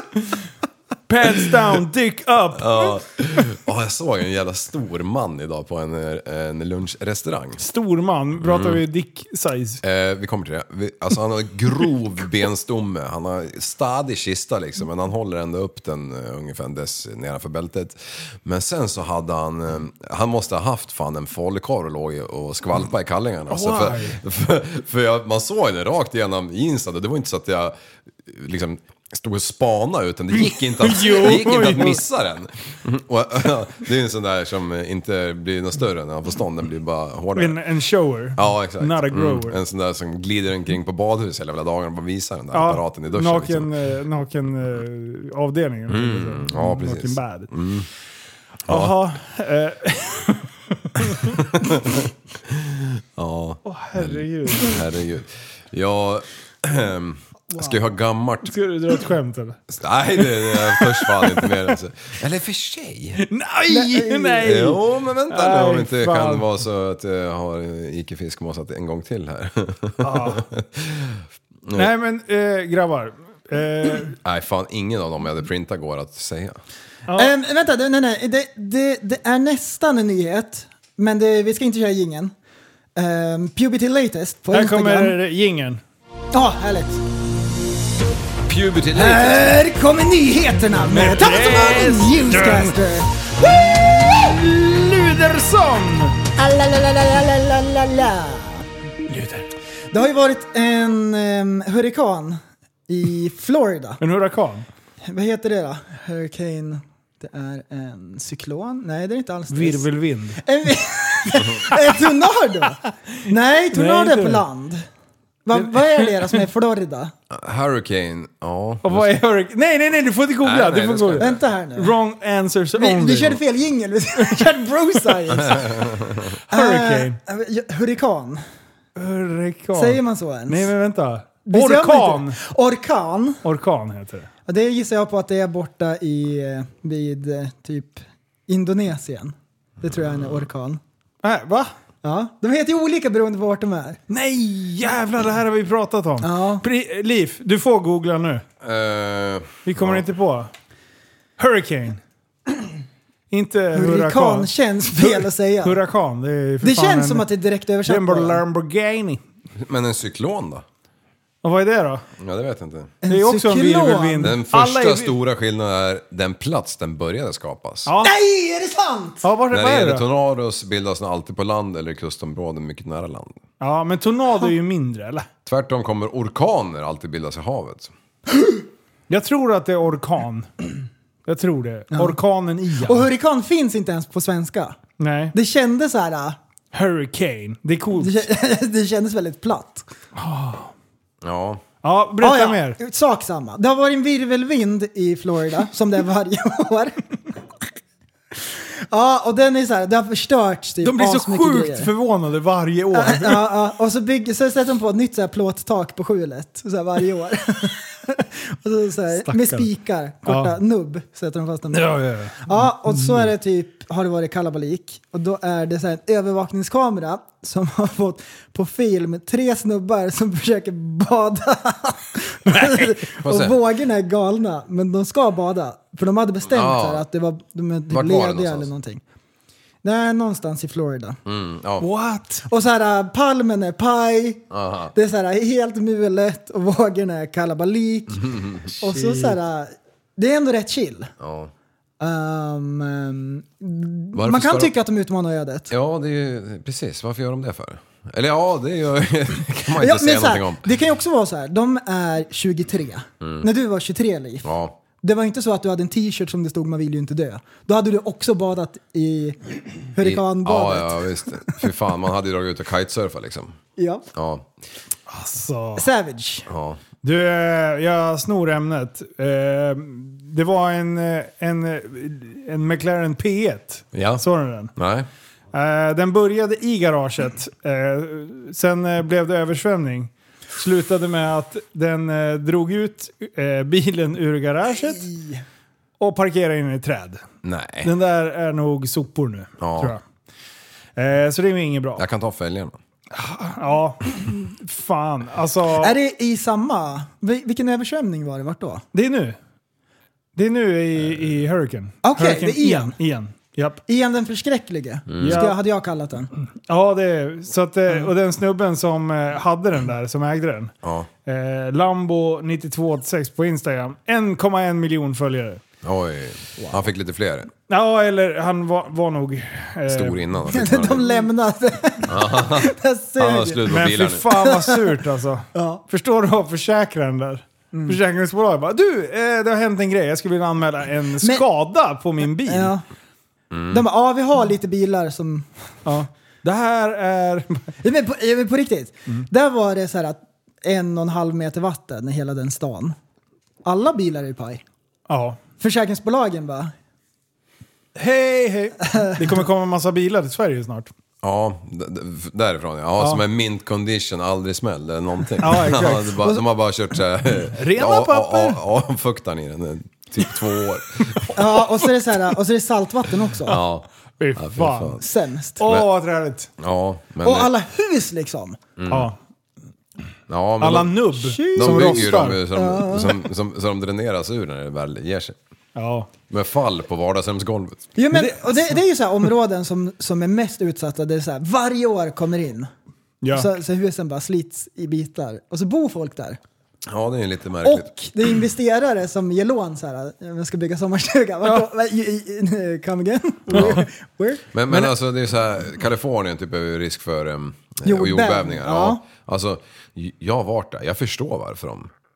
Pants down, dick up. Ja, jag såg en jävla stor man idag på en, eh, en lunchrestaurang. Stor man, pratar vi Mm. dick size? Eh, vi kommer till det. Vi, alltså han har grov benstomme, han har stadig kista liksom, men han håller ändå upp den eh, ungefär en dess nedanför bältet. Men sen så hade han, eh, han måste ha haft fan en falukorv och låg i- och skvalpa i kallingarna. Alltså, för för, för jag, man såg ju det rakt igenom jeansen och det var inte så att jag eh, liksom stod och spana utan det gick inte att, det gick inte att missa den. Och, det är ju en sån där som inte blir något större när han får stånd, den blir bara hårdare. En, en shower. Ja, exakt. Not a grower. Mm. En sån där som glider omkring på badhus hela jävla dagen och bara visar den där apparaten i duschen. naken, liksom. Mm. eh, naken eh, avdelningen. ja, Naken precis. Mm. bad. Jaha. Eh, Ja, herregud. herregud. Jag... ehm, Ska jag ha gammalt? Ska du dra ett skämt eller? Nej, det, det törs fan inte mer än så. Eller för sig. Nej! Nej! Jo, men vänta nu Nej, om det inte fan. kan vara så att jag har Ike Fiskmåsat en gång till här. Nej men eh, grabbar. Eh, Nej, fan ingen av dem jag hade printat går att säga. Ehm, vänta, det- nej, nej. Det, det, det är nästan en nyhet, men det, vi ska inte köra jingeln. Um, Puberty Latest på här Instagram. kommer eh, jingeln. Ja, härligt. Puberty Här kommer nyheterna med Tappatomans Newscaster. Ludersson! Alalalalalalalala. Det har ju varit en ehm, hurrikan i Florida. En hurrakan. Vad heter det då? Hurricane... Det är en cyklon? Nej, det är inte alls det. Virvelvind. En, vi- en tornado? Nej, tornado Nej, är på inte. land. Va, vad är det då som är Florida? Hurricane, ja. Och vad är hurrikan? Nej, nej, nej, du får inte googla. Nej, nej, du får det ska googla. jag Vänta här nu. Wrong answers Vi, only. vi körde fel jingel, vi körde bro science. Hurricane. Eh, hurrikan. Hurrikan. Säger man så ens? Nej men vänta. Visst gör man Orkan. inte det? Orkan. Orkan heter det. Ja, Det gissar jag på att det är borta i, eh, vid eh, typ Indonesien. Det tror jag är en orkan. Äh, va? Ja, de heter ju olika beroende på vart de är. Nej jävlar, det här har vi pratat om. Ja. Pri- Liv, du får googla nu. Eh, Vi kommer inte på. Hurricane. inte hurrakan. Hurrikan känns fel att säga. Hurrakan, det är ju för Det fan en, känns som att det är direkt det är översatt. en på den. Lamborghini. men en cyklon då? Och vad är det då? Ja, det vet jag inte. Det är också en cyklon. virvelvind. Den Alla första är- stora skillnaden är den plats den började skapas. Ja. Nej, är det sant? Ja, var, När vad det är det gäller då? tornados bildas den alltid på land eller i kustområden mycket nära land. Ja, men tornado är ju mindre, eller? Tvärtom kommer orkaner alltid bildas i havet. Jag tror att det är orkan. Jag tror det. Orkanen Ian. Och hurrikan finns inte ens på svenska. Nej. Det kändes så här... äh, Hurricane. Det är coolt. Det, kä- det kändes väldigt platt. Ja, Ja, berätta Ah, ja. mer. Sak samma. Det har varit en virvelvind i Florida, som det är varje år. Ja, och den är så här, det har förstörts typ De blir så asmycket sjukt grejer. förvånade varje år. Ja, ja, och så, bygger, så sätter de på ett nytt så här plåttak på skjulet så här varje år. och så, så här, Stackarn. med spikar, korta Ja. nubb, sätter de fast dem. Ja, ja, ja. Ja, och så är det typ, har det varit kalabalik och då är det så här en övervakningskamera som har fått på film tre snubbar som försöker bada. Vad säger och du? vågorna är galna, men de ska bada. För de hade bestämt Ja. så här, att det var, de är typ Vart var det lediga någonstans? eller någonting. Nej, någonstans i Florida. mm, ja. What? Och så här, äh, palmen är paj. Aha. Det är så här äh, helt mulet och vågorna är kalabalik. Mm, och så så här, äh, det är ändå rätt chill. ja. Ehm, ehm, Varför man ska kan de- tycka att de utmanar ödet. Ja, det är ju, precis. Varför gör de det för? Eller ja, det gör, kan man inte Ja, säga men så någonting här, om. Mm. det kan ju också vara så här, de är 23. När du var 23 Liv, Ja. det var inte så att du hade en t-shirt som det stod “Man vill ju inte dö”. Då hade du också badat i hurrikanbadet. Ja, ja, visst. Fy fan, man hade ju dragit ut och kitesurfat liksom. Ja. Ja, Alltså. Savage. ja. Du, eh, jag snor ämnet. Eh, Det var en, eh, en, eh, en McLaren P1. Ja. Såg du den? Nej. Eh, Den började i garaget. Eh, Sen eh, blev det översvämning. Slutade med att den eh, drog ut eh, bilen ur garaget och parkerade in i ett träd. Nej. Den där är nog sopor nu, Ja. tror jag. Eh, Så det är ju inget bra. Jag kan ta fälgarna. Ja, fan. Alltså, Är det i samma? vil- Vilken översvämning var det? Vart då? det är nu. Det är nu i, i Hurricane. Okej, det är igen. Ian. igen. Japp. Ian den förskräcklige, Mm. ska jag, hade jag kallat den. Ja, det är, så att, Mm. eh, och den snubben som eh, hade den där, som ägde den. Ja. Eh, Lambo9286 på Instagram. 1,1 miljon följare. Oj. Han fick lite fler. Ja, eller han var, var nog... eh, Stor innan. De lämnade. det Han har suger. slut på Men fy bilar nu. fan vad surt alltså. Förstår du vad försäkraren där? Mm. Försäkringsbolaget bara du, eh, det har hänt en grej. Jag skulle vilja anmäla en skada på min bil. Ja. Mm. De bara, ja vi har lite bilar som... Ja. Det här är... Ja, men på, ja, men på riktigt, Mm. där var det så här att en och en halv meter vatten i hela den stan. Alla bilar är i paj. Ja. Försäkringsbolagen bara, Hej, hej. Det kommer komma en massa bilar till Sverige snart. Ja, d- d- därifrån ja. ja. Som är mint condition, aldrig smäll eller någonting. Ja, exakt. det är bara, de har bara kört såhär... Rena papper. Avfuktaren i den i typ två år. ja och så är det, så här, och så är det saltvatten också. Ja, Fy ja, fy fan. fan. Sämst. Åh, vad träligt. Ja, men... Och alla hus liksom. Ja. ja, Mm. men Alla de, nubb de som bygger ju rostar. dem ju så de, som, som, så de dräneras ur när det väl ger sig. Ja. Med fall på vardagsrumsgolvet. Jo, men, och alltså- det, det är ju så här områden som, som är mest utsatta där det är så här, varje år kommer in. Ja. Så, så husen bara slits i bitar. Och så bor folk där. Ja, det är ju lite märkligt. Och det är investerare som ger lån så här. Jag ska bygga sommarstuga. Vart då? I- i- i- Come again? Where? Where? Men, men, alltså det är så här, Kalifornien typ är ju risk för um, Jordbäv- jordbävningar. Ja. ja. Alltså, j- jag har varit där, jag förstår varför de